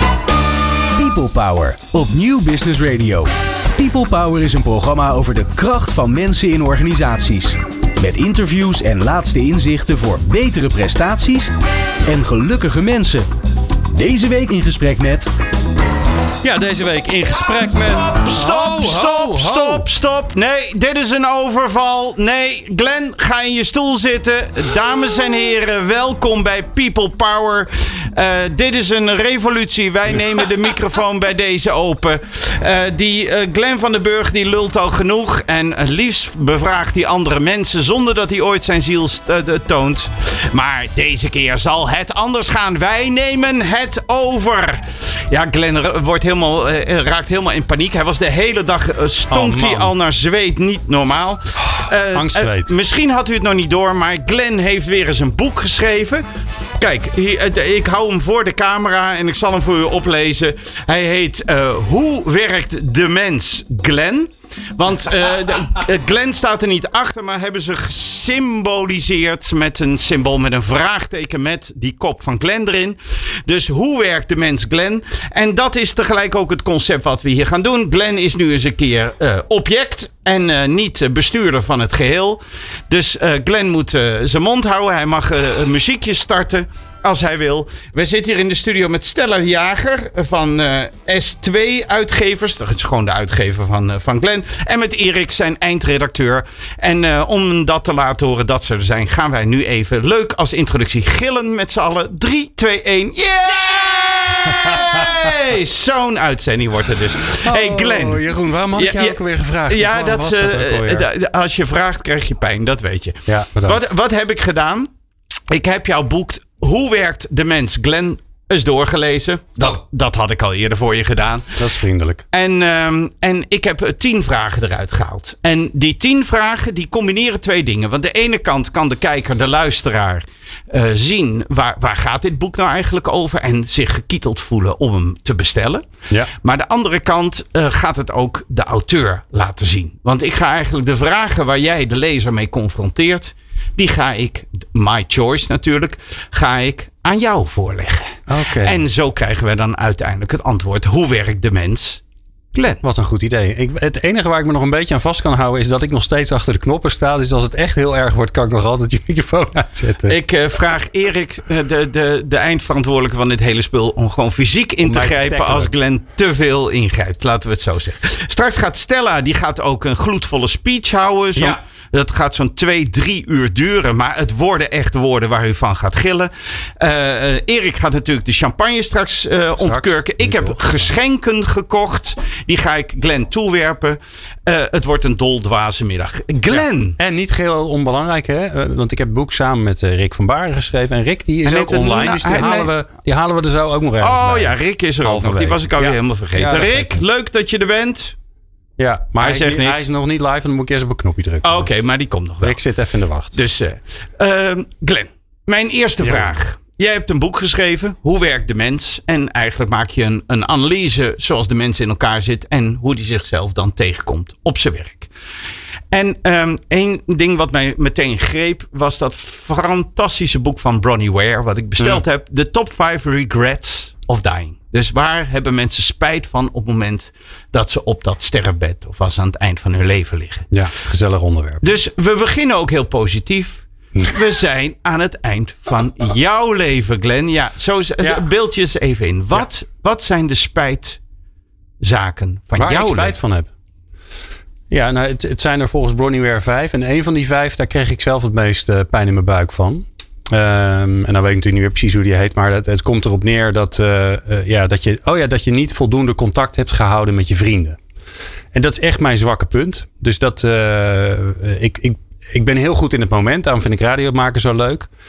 People Power op Nieuw Business Radio. People Power is een programma over de kracht van mensen in organisaties. Met interviews en laatste inzichten voor betere prestaties en gelukkige mensen. Deze week in gesprek met Ja, deze week in gesprek met... Stop, stop, stop, stop. Nee, dit is een overval. Nee, Glenn, ga in je stoel zitten. Dames en heren, welkom bij People Power. Eh, dit is een revolutie. Wij nemen de microfoon bij deze open. Eh, die eh, Glenn van den Burg die lult al genoeg. En het liefst bevraagt hij andere mensen zonder dat hij ooit zijn ziel toont. Maar deze keer zal het anders gaan. Wij nemen het over. Ja, Glenn r- wordt helemaal, eh, raakt helemaal in paniek. Hij was de hele dag, eh, stonk Oh, hij al naar zweet. Niet normaal. Eh, angstzweet. eh, misschien had u het nog niet door, maar Glenn heeft weer eens een boek geschreven. Kijk, ik hou hem voor de camera en ik zal hem voor u oplezen. Hij heet eh, Hoe werkt de mens, Glenn? Want eh, eh, Glenn staat er niet achter, maar hebben ze gesymboliseerd met een symbool met een vraagteken met die kop van Glenn erin. Dus hoe werkt de mens Glenn? En dat is tegelijk ook het concept wat we hier gaan doen. Glenn is nu eens een keer object en eh, niet bestuurder van het geheel. Dus eh, Glenn moet eh, zijn mond houden. Hij mag eh, een muziekje starten als hij wil. We zitten hier in de studio met Stella Jager van eh, S2 Uitgevers. Dat is gewoon de uitgever van, van Glenn. En met Erik, zijn eindredacteur. En om dat te laten horen dat ze er zijn, gaan wij nu even leuk als introductie gillen met z'n allen. 3, 2, 1. Yay! Zo'n uitzending wordt het dus. hey Glenn. Oh, Jeroen, waarom had ik jou ja, ook alweer gevraagd? Ja, dat, da- als je vraagt, krijg je pijn. Dat weet je. Ja. Wat, wat heb ik gedaan? Ik heb jouw boek Hoe werkt de mens? Glenn eens doorgelezen. Dat, Oh. dat had ik al eerder voor je gedaan. Dat is vriendelijk. En, ehm, en ik heb eh, tien vragen eruit gehaald. En die tien vragen die combineren twee dingen. Want de ene kant kan de kijker, de luisteraar, eh, zien waar, waar gaat dit boek nou eigenlijk over. En zich gekieteld voelen om hem te bestellen. Ja. Maar de andere kant eh, gaat het ook de auteur laten zien. Want ik ga eigenlijk de vragen waar jij de lezer mee confronteert. Die ga ik, my choice natuurlijk, ga ik aan jou voorleggen. Oké. En zo krijgen we dan uiteindelijk het antwoord. Hoe werkt de mens? Glenn. Wat een goed idee. Ik, het enige waar ik me nog een beetje aan vast kan houden is dat ik nog steeds achter de knoppen sta. Dus als het echt heel erg wordt, kan ik nog altijd je microfoon uitzetten. Ik eh, vraag Erik, eh, de, de, de eindverantwoordelijke van dit hele spel, om gewoon fysiek in Om te grijpen als Glenn te veel ingrijpt. Laten we het zo zeggen. Straks gaat Stella, die gaat ook een gloedvolle speech houden. Zo, Ja. Dat gaat zo'n twee, drie uur duren. Maar het worden echt woorden waar u van gaat gillen. Eh, Erik gaat natuurlijk de champagne straks eh, ontkurken. Ik heb toch. geschenken gekocht. Die ga ik Glenn toewerpen. Het wordt een doldwaze middag. Glenn. En niet geheel onbelangrijk, hè? Want ik heb het boek samen met Rick van Baren geschreven. En Rick die is ook online. Dus die, halen we, die halen we er zo ook nog ergens Oh bij. ja, Rick is er ook nog. Die was ik alweer Ja. helemaal vergeten. Ja, Rick, leuk dat je er bent. Ja, maar hij, zegt is, niks. hij is nog niet live. En dan moet ik eerst op een knopje drukken. Oh, Oké, maar die komt nog wel. Rick zit even in de wacht. Dus, ehm, Glenn, mijn eerste vraag. Jij hebt een boek geschreven, Hoe werkt de mens? En eigenlijk maak je een, een analyse zoals de mens in elkaar zit en hoe die zichzelf dan tegenkomt op zijn werk. En ehm één ding wat mij meteen greep was dat fantastische boek van Bronnie Ware, wat ik besteld heb, The Top 5 Regrets of Dying. Dus waar hebben mensen spijt van op het moment dat ze op dat sterrenbed of als ze aan het eind van hun leven liggen? Ja, gezellig onderwerp. Dus we beginnen ook heel positief. We zijn aan het eind van jouw leven, Glenn. Ja, zo Ja. beeld je eens even in. Wat, wat zijn de spijtzaken van Waar jouw ik spijt leven? van heb. Ja, nou, het, het zijn er volgens Bronnyware vijf. En een van die vijf, daar kreeg ik zelf het meest eh, pijn in mijn buik van. Ehm, en dan weet ik natuurlijk niet meer precies hoe die heet. Maar het, het komt erop neer dat, eh, eh, ja, dat, je, oh ja, dat je niet voldoende contact hebt gehouden met je vrienden. En dat is echt mijn zwakke punt. Dus dat, eh, ik, ik, ik ben heel goed in het moment. Daarom vind ik radio maken zo leuk.